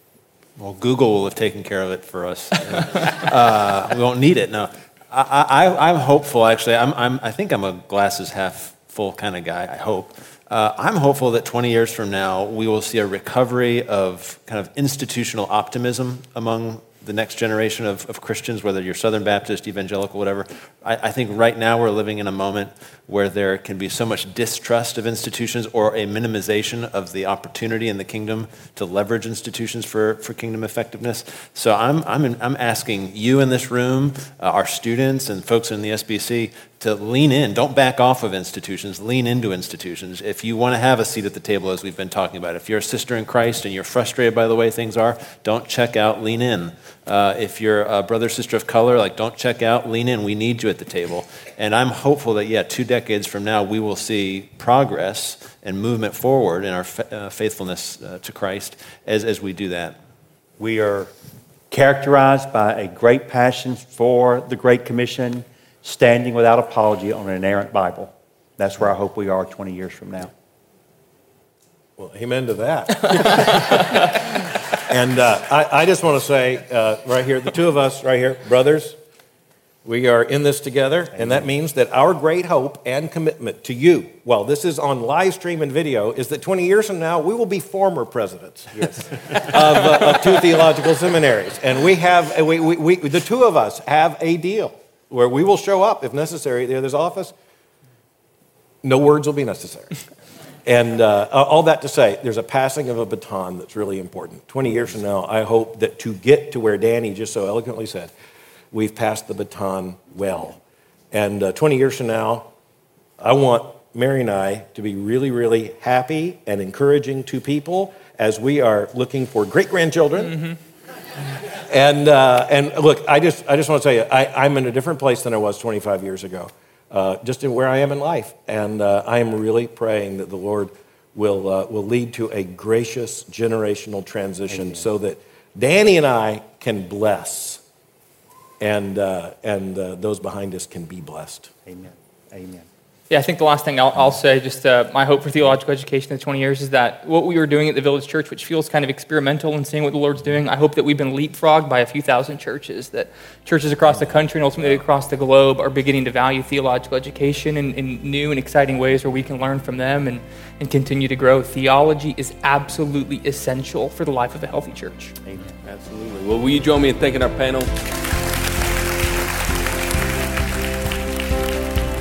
Well, Google will have taken care of it for us. uh, we won't need it. No, I, am hopeful. Actually, I'm, I'm, i think I'm a glasses half full kind of guy. I hope Uh, I'm hopeful that 20 years from now, we will see a recovery of kind of institutional optimism among the next generation of, of Christians, whether you're Southern Baptist, evangelical, whatever. I, I, think right now we're living in a moment where there can be so much distrust of institutions or a minimization of the opportunity in the kingdom to leverage institutions for, for kingdom effectiveness. So I'm, I'm, I'm asking you in this room, uh, our students, and folks in the SBC to lean in. Don't back off of institutions, lean into institutions. If you want to have a seat at the table, as we've been talking about, if you're a sister in Christ and you're frustrated by the way things are, don't check out, lean in. Uh, if you're a brother, sister of color, like don't check out, lean in. We need you at the table. And I'm hopeful that, yeah, two decades from now, we will see progress and movement forward in our uh, faithfulness uh, to Christ as, as we do that. We are characterized by a great passion for the Great Commission standing without apology on an inerrant Bible. That's where I hope we are 20 years from now. Well, amen to that. and uh, I, I, just want to say uh, right here, the two of us right here, brothers, we are in this together, and that means that our great hope and commitment to you, well, this is on live stream and video, is that 20 years from now, we will be former presidents yes. of, uh, of, two theological seminaries. And we have, we, we, we, the two of us have a deal where we will show up if necessary. at There's office. No words will be necessary. And uh, all that to say, there's a passing of a baton that's really important. 20 years from now, I hope that to get to where Danny just so eloquently said, we've passed the baton well. And uh, 20 years from now, I want Mary and I to be really, really happy and encouraging to people as we are looking for great grandchildren. Mm-hmm and, uh, and look, I just, I just want to tell you, I, I'm in a different place than I was 25 years ago, uh, just in where I am in life. And uh, I am really praying that the Lord will, uh, will lead to a gracious generational transition Amen. so that Danny and I can bless and, uh, and uh, those behind us can be blessed. Amen. Amen. Yeah, I think the last thing I'll, I'll say, just uh, my hope for theological education in the 20 years is that what we were doing at the Village Church, which feels kind of experimental and seeing what the Lord's doing, I hope that we've been leapfrogged by a few thousand churches, that churches across the country and ultimately across the globe are beginning to value theological education in, in new and exciting ways where we can learn from them and, and continue to grow. Theology is absolutely essential for the life of a healthy church. Amen. Absolutely. Well, will you join me in thanking our panel?